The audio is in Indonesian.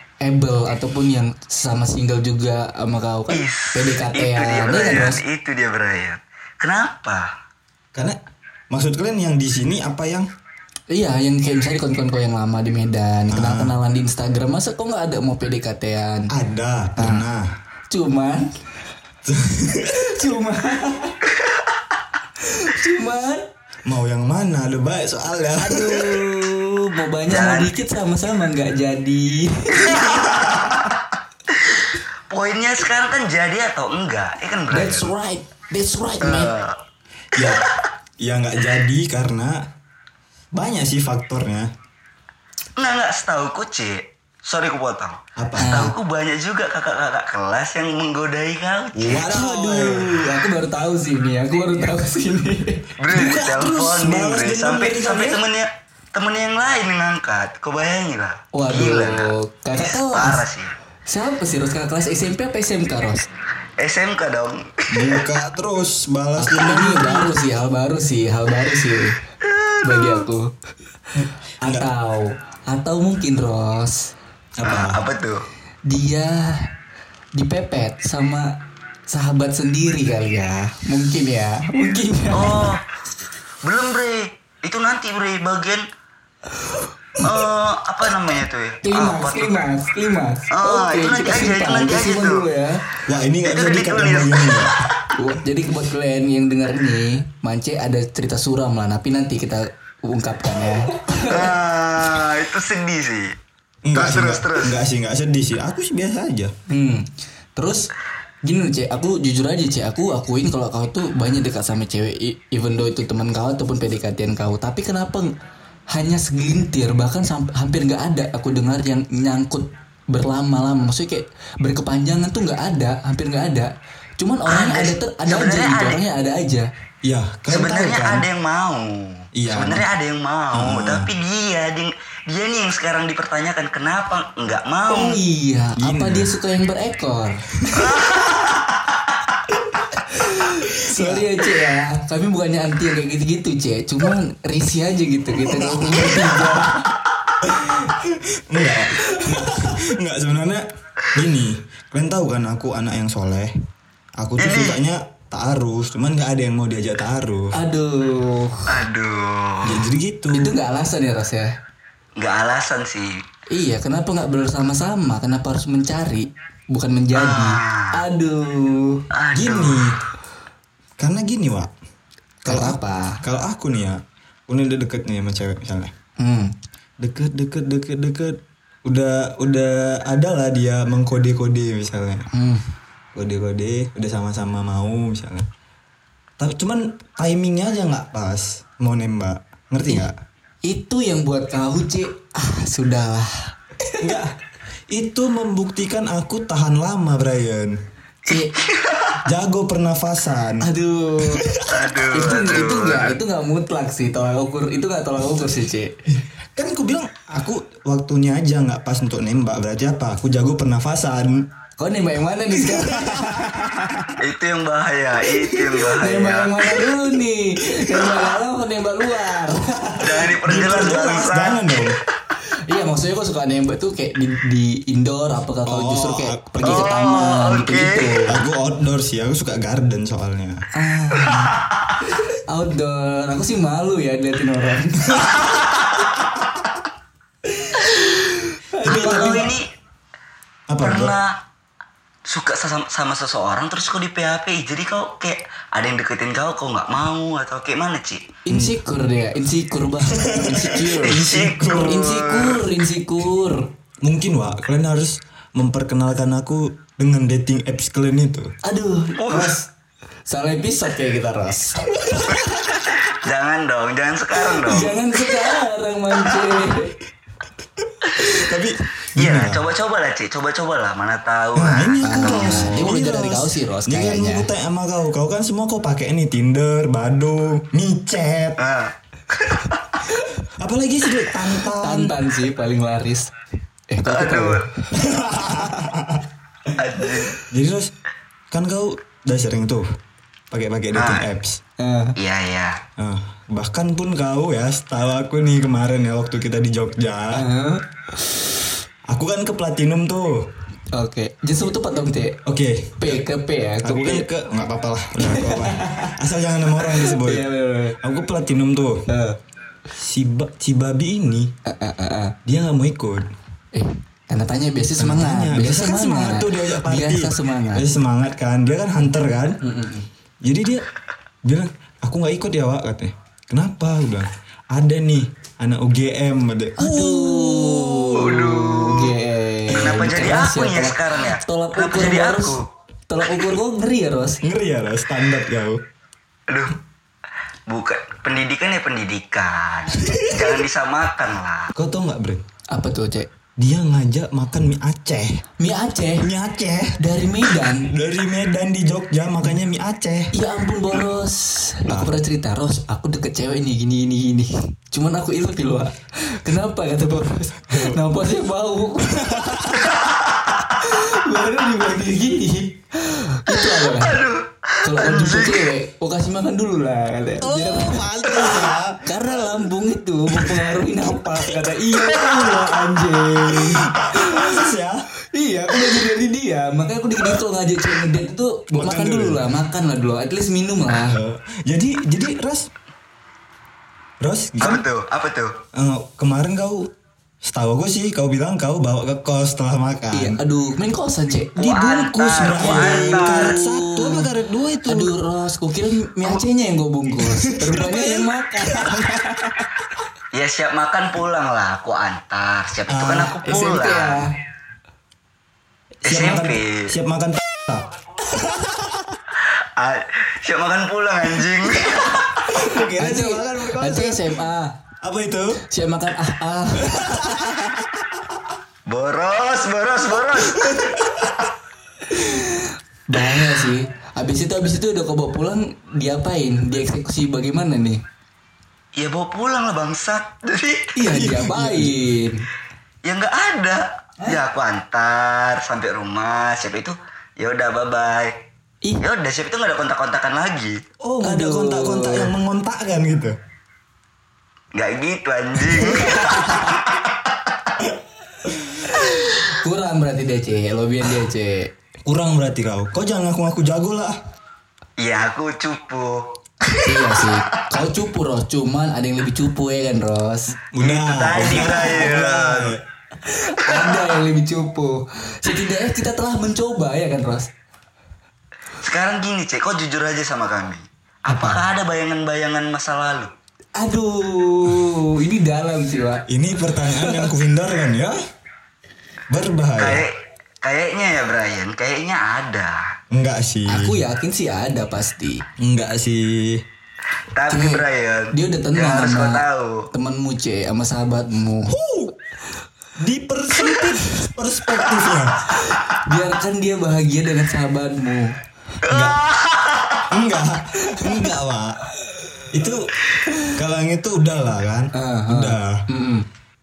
able ataupun yang sama single juga sama kau kan Is, PDKT itu dia ya kan Brian, Bos? itu dia Brian. Kenapa? karena maksud kalian yang di sini apa yang Iya, yang kayak misalnya kawan-kawan kau yang lama di Medan, Ah. kenal-kenalan di Instagram, masa kau nggak ada mau PDKT-an? ada pernah Cuman, cuman, cuman, mau yang mana lebih baik soalnya Aduh, mau banyak mau dikit sama-sama nggak jadi. Poinnya sekarang kan jadi atau enggak? Ya kan Brian. That's right, that's right, man. ya ya nggak jadi karena banyak sih faktornya Enggak, enggak, setauku C. Sorry aku potong. Apa? Setauku banyak juga kakak-kakak kelas yang menggodai kau, C. Aduh, aku baru tahu sih ini, aku baru tahu sih ini. Bre, Buka terus, telepon balas bre. dendam Sampai, dari sampai kalian. temennya temennya yang lain yang ngangkat. Kau bayangin lah. Gila, nah. Waduh, kakak Ih, Parah kelas. sih. Siapa sih Ros kakak kelas SMP apa SMK Ros? SMK dong. buka terus balas dendam Ini baru sih, hal baru sih, hal baru sih bagi aku. Atau, atau mungkin Ros Nah, apa tuh? dia dipepet sama sahabat sendiri kali ya mungkin ya mungkin ya Oh, belum bre. Itu nanti bre bagian eh apa namanya tuh ya? klimaks Apa tuh? klimaks klimaks Oh, oke itu nanti kita aja, simpan itu nanti kita aja simpan tuh. dulu ya wah ini nggak Itu jadi ditulis. kata begini Wah, jadi buat kalian yang dengar ini Mance ada cerita suram lah tapi nanti kita ungkapkan ya Ah, itu sedih sih. Enggak sih, terus enggak, terus terus. enggak sih, enggak sedih sih. Aku sih biasa aja. hmm. terus gini loh cek aku jujur aja cek aku akuin kalau kau tuh banyak dekat sama cewek e- even though itu teman kau ataupun PDKT-an kau tapi kenapa ng- hanya segelintir bahkan sam- hampir nggak ada aku dengar yang nyangkut berlama-lama maksudnya kayak berkepanjangan tuh nggak ada hampir nggak ada cuman orangnya ada ter- ada aja gitu Ah, Sebenarnya ada. orangnya ada aja Iya, kalian tahu Sebenarnya kan? Ya, ada yang mau. Iya. Sebenarnya ada yang mau, tapi dia dia, dia nih yang sekarang dipertanyakan kenapa nggak Oh mau. iya, Gini. apa dia suka yang berekor? Sorry ya Ce ya, kami bukannya anti yang kayak gitu-gitu Ce Cuman risih aja gitu, kita kalau bertiga Enggak. enggak sebenarnya gini. Kalian tahu kan aku anak yang soleh. Aku tuh sukanya taaruf, cuman nggak ada yang mau diajak taaruf. Aduh, Aduh, Ya, jadi gitu. itu nggak alasan ya Ros ya? nggak alasan sih. Iya, kenapa nggak bersama-sama? Kenapa harus mencari? Bukan menjadi Ah. Aduh Gini. Karena gini, Wak. Kalau Kalau aku, apa? kalau aku nih ya, udah deket nih sama cewek misalnya. Hmm. Deket, deket, deket, deket. Udah udah ada lah dia mengkode-kode misalnya. Hmm. kode-kode udah sama-sama mau misalnya tapi cuman timingnya aja nggak pas mau nembak ngerti nggak Itu yang buat kau Ce Ah, sudahlah nggak itu membuktikan aku tahan lama Brian Ce, jago pernafasan Aduh. Aduh, itu aduh, itu enggak itu enggak mutlak sih tolak ukur. Itu enggak tolak ukur sih, C. kan aku bilang aku waktunya aja nggak pas untuk nembak berarti apa aku jago pernafasan Kau nembak yang mana nih sekarang? itu yang bahaya itu yang nembak bahaya yang mana dulu nih? Nembak dalam atau nembak luar? jangan diperjelas Jangan, bangsa jangan dong. iya maksudnya kau suka nembak tuh kayak di, di indoor apakah kau justru kayak pergi ke oh, taman oke. gitu-gitu. Aku outdoor sih, aku suka garden soalnya. Outdoor, aku sih malu ya liatin orang. tapi kalau ini Apa? pernah suka sama, sama seseorang terus kau di PHP jadi kau kayak ada yang deketin kau kau nggak mau atau kayak mana Ci? Insecure dia, insecure banget, insecure, Insecure. insecure, insecure. Mungkin Wak, kalian harus memperkenalkan aku dengan dating apps kalian itu. Aduh, Oh. Ros, salah episode kayak kita Ros. jangan dong jangan sekarang dong Jangan sekarang mancing. Tapi Iya, coba-coba lah, Ci. Coba-coba lah, mana tahu. Nah, ah. ini aku Ah, Ros. dia mau Ini belajar dari kau sih, Ros, Dia kan kayaknya. mau tanya sama kau. Kau kan semua kau pakai nih Tinder, Badu, Micet, Ah. apalagi sih Dek? Tantan. Tantan sih paling laris. Eh, kau Aduh. ketawa. Aduh. Jadi terus kan kau udah sering tuh pakai-pakai dating apps. Eh, Iya, iya. Nah, bahkan pun kau ya, setahu aku nih kemarin ya waktu kita di Jogja, eh, aku kan ke Platinum tuh. Oke, justru tepat dong Cek. Oke, P ke P ya, ke aku P. kan ke nggak apa-apa lah, udah nggak apa-apa. Asal jangan nama orang disebut. Iya, bener, bener. Aku ke Platinum tuh. Eh, Si, ba- si babi ini eh, eh, eh, eh. dia nggak mau ikut. Eh, tanda tanya biasa semangat, Tanya, Nah, biasa kan semangat semangat. tuh diajak party. Biasa semangat. Biasa semangat kan. Dia kan hunter kan. Jadi dia bilang, aku nggak ikut ya Wak katanya. Kenapa? Aku bilang, ada nih anak UGM. Ada. Oh. Aduh. geng. Kenapa jadi Keras aku ya tolak- sekarang ya? Tolak Kenapa ukur jadi gua, aku? Ros. Tolak ukur gue ngeri ya, Ros. Ngeri ya lah standar kau. Aduh. Bukan pendidikan ya pendidikan. Jangan disamakan lah. Kau tau nggak Bre? Apa tuh, Cek? Dia ngajak makan mie Aceh. Mie Aceh Mie Aceh. dari Medan. Dari Medan di Jogja makanya mie Aceh. Ya ampun Boros Aku pernah cerita Ros Aku deket cewek nih gini gini gini Cuman aku ilfil loh Kenapa kata Boros Nampaknya bau Baru dibagi gini Itu apa Kalau mau jumpa cewek Kau kasih makan dulu lah kata. Biar- Karena lambung itu mempengaruhi napas Kata iya Allah anjing Pantes ya. Iya, aku belajar dari dia. Makanya aku dikit kalau ngajak cewek ngedate itu makan, Makan dulu Ah. dulu. lah, makan lah dulu. At least minum lah. Eh, jadi jadi Ros. Ros, kan Apa tuh? Apa tuh? Eh, kemarin kau setahu aku sih kau bilang kau bawa ke kos setelah makan. Iya, aduh, main kosan cek. Gitu. Dibungkus Antar, berarti antar. karet satu apa karet dua itu? Aduh Ros, kukira mie Acehnya yang gue bungkus Rupanya yang makan Ya siap makan pulang lah, aku antar. Siap itu kan aku SMP ya pulang. siap makan, SMP. siap makan tak? Ah, Siap makan pulang anjing. Kira Nanti, siap makan berkos. nanti SMA Apa itu? Siap makan ah ah Boros, boros, boros. Bahaya sih Abis itu, abis itu udah kau bawa pulang Diapain? Dieksekusi bagaimana nih? Ya bawa pulang lah bangsat. Jadi Iya, diapain? ya nggak ada ya aku antar sampai rumah siapa itu ya udah bye bye Ih. ya udah siapa itu nggak ada kontak kontakan lagi Oh, nggak ada Aduh. kontak-kontak yang mengontakkan gitu. nggak gitu anjing Kurang berarti DC, lobian DC. Kurang berarti kau. Kau jangan ngaku-ngaku jago lah. ya aku cupu iya sih. Kau cupu Ros, cuman ada yang lebih cupu ya kan Ros. Itu tadi, Brian. Ada yang lebih cupu. Setidaknya kita telah mencoba ya kan Ros. sekarang gini cek kau jujur aja sama kami apakah ada bayangan bayangan masa lalu Aduh, ini dalam sih Wak. Ini pertanyaan yang kuhindarkan ya. Berbahaya. Oh, iya. kayak kayaknya ya Brian kayaknya ada Enggak sih. Aku yakin sih ada pasti. Enggak sih. tapi Cek, Brian Dia udah tenang yang harus kau sama tahu temanmu C, sama sahabatmu. Dipersempit perspektifnya. Biarkan dia bahagia dengan sahabatmu. enggak enggak pak itu kalau yang itu udah lah kan Ah, ah. udah